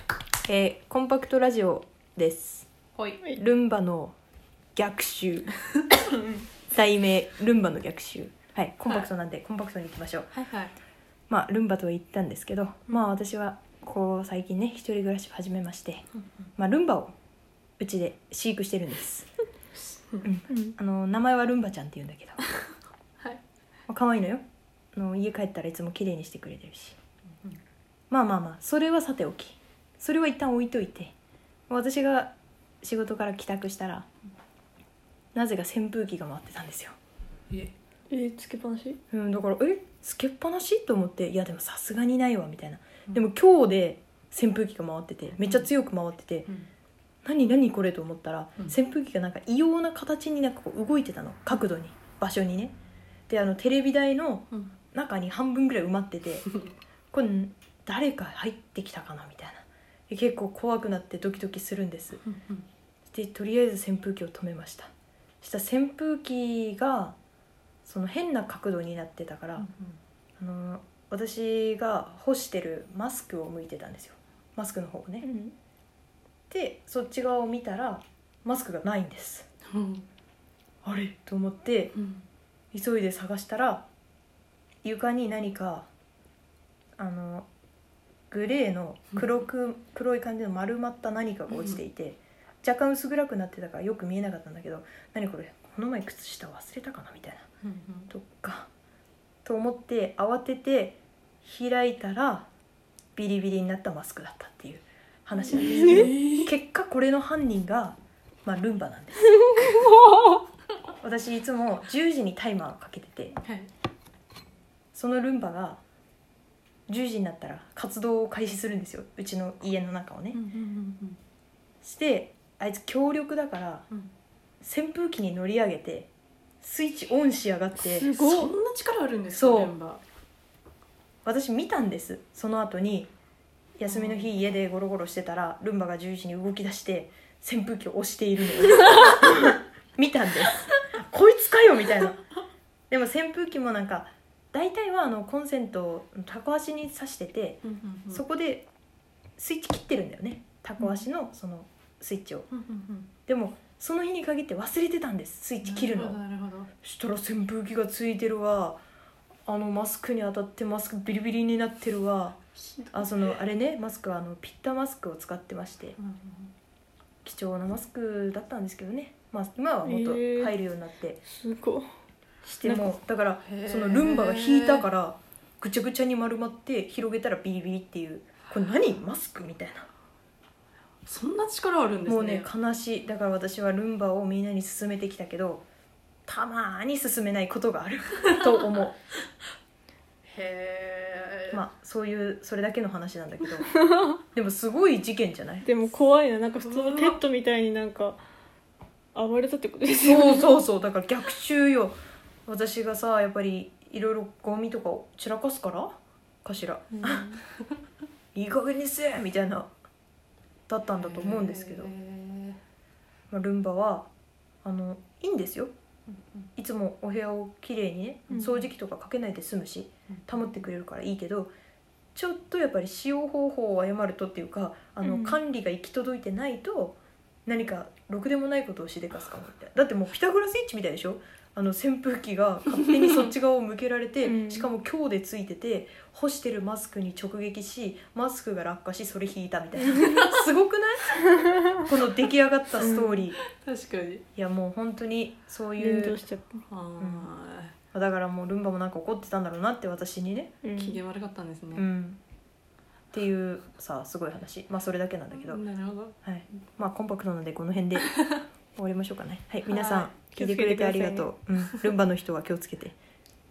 えーコンパクトラジオですほいルンバの逆襲題名ルンバの逆襲はいコンパクトなんで、コンパクトにいきましょうはいはいまあルンバとは言ったんですけど、まあ私はこう最近ね一人暮らしを始めまして、まあ、ルンバをうちで飼育してるんです、うんあの名前はルンバちゃんって言うんだけどはいまあ可愛いのよあの家帰ったらいつも綺麗にしてくれてるし、まあまあまあそれはさておきそれは一旦置いといて私が仕事から帰宅したらなぜか扇風機が回ってたんですよ、ええー、つけっぱなしうん、だからえつけっぱなしと思っていやでもさすがにないわみたいなでも今日で扇風機が回っててめっちゃ強く回っててうん何何これと思ったら、うん扇風機がなんか異様な形になんかこう動いてたの角度に場所にねであのテレビ台のうん中に半分ぐらい埋まって てこれ誰か入ってきたかなみたいなで結構怖くなってドキドキするんですうんうんでとりあえず扇風機を止めましたそしたら扇風機がその変な角度になってたから、あの私が干してるマスクを向いてたんですよマスクの方をね、んでそっち側を見たらマスクがないんですうんあれと思ってうん急いで探したら床に何かあのグレーの黒く黒い感じの丸まった何かが落ちていて、若干薄暗くなってたからよく見えなかったんだけど何これこの前靴下忘れたかなみたいなうんどっかと思って慌てて開いたらビリビリになったマスクだったっていう話なんですけど、結果これの犯人が、まあ、ルンバなんです私いつも10時にタイマーをかけててはいそのルンバが10時になったら活動を開始するんですようちの家の中をね、うんうんしてあいつ強力だからうん扇風機に乗り上げてスイッチオンしやがってうんそんな力あるんですかそうメンバ私見たんですその後に休みの日家でゴロゴロしてたらルンバが10時に動き出して扇風機を押して いるのを見たんですこいつかよみたいなでも扇風機もなんか大体はあのコンセントをタコ足に挿してて、ーうんうんそこでスイッチ切ってるんだよねタコ足のそのスイッチをうんうんでもその日に限って忘れてたんですスイッうんチ切るのをなるほどなるしたら扇風機がついてるわあのマスクに当たってマスクビリビリになってるわほどあそのあれねマスクはあのピッタマスクを使ってましてうんうん貴重なマスクだったんですけどね、まあ、今はもっとへ入ーるようになってすごいしてもだからへーそのルンバが引いたからぐちゃぐちゃに丸まって広げたらビリビリっていうこれ何マスクみたいなそんな力あるんですねもうね悲しいだから私はルンバをみんなに勧めてきたけどたまーに勧めないことがあると思うへえまあそういうそれだけの話なんだけどでもすごい事件じゃないでも怖いななんか普通のペットみたいになんか暴れたってことですよそうねそうそうだから逆襲よ私がさやっぱりいろいろゴミとかを散らかすからかしらうんいい加減にせえみたいなだったんだと思うんですけどへ、ーまあ、ルンバはあのいいんですようんうんいつもお部屋をきれいにねうん掃除機とかかけないで済むしうん保ってくれるからいいけどちょっとやっぱり使用方法を誤るとっていうかあの、うん管理が行き届いてないと何かろくでもないことをしでかすかもみたいなだってもうピタゴラスイッチみたいでしょあの扇風機が勝手にそっち側を向けられて、 うんしかも強でついてて干してるマスクに直撃しマスクが落下しそれ引いたみたい なすごくないこの出来上がったストーリー、い確かにやもう本当にそうい連動うしちゃったあだからもうルンバもなんか怒ってたんだろうなって私にねうんー機嫌悪かったんですねうん、っていうさすごい話まあそれだけなんだけど、なるほどはい、まあコンパクトなのでこの辺 で終わりましょうかねはい皆さんい聞いてくれてありがとう、うん、ルンバの人は気をつけて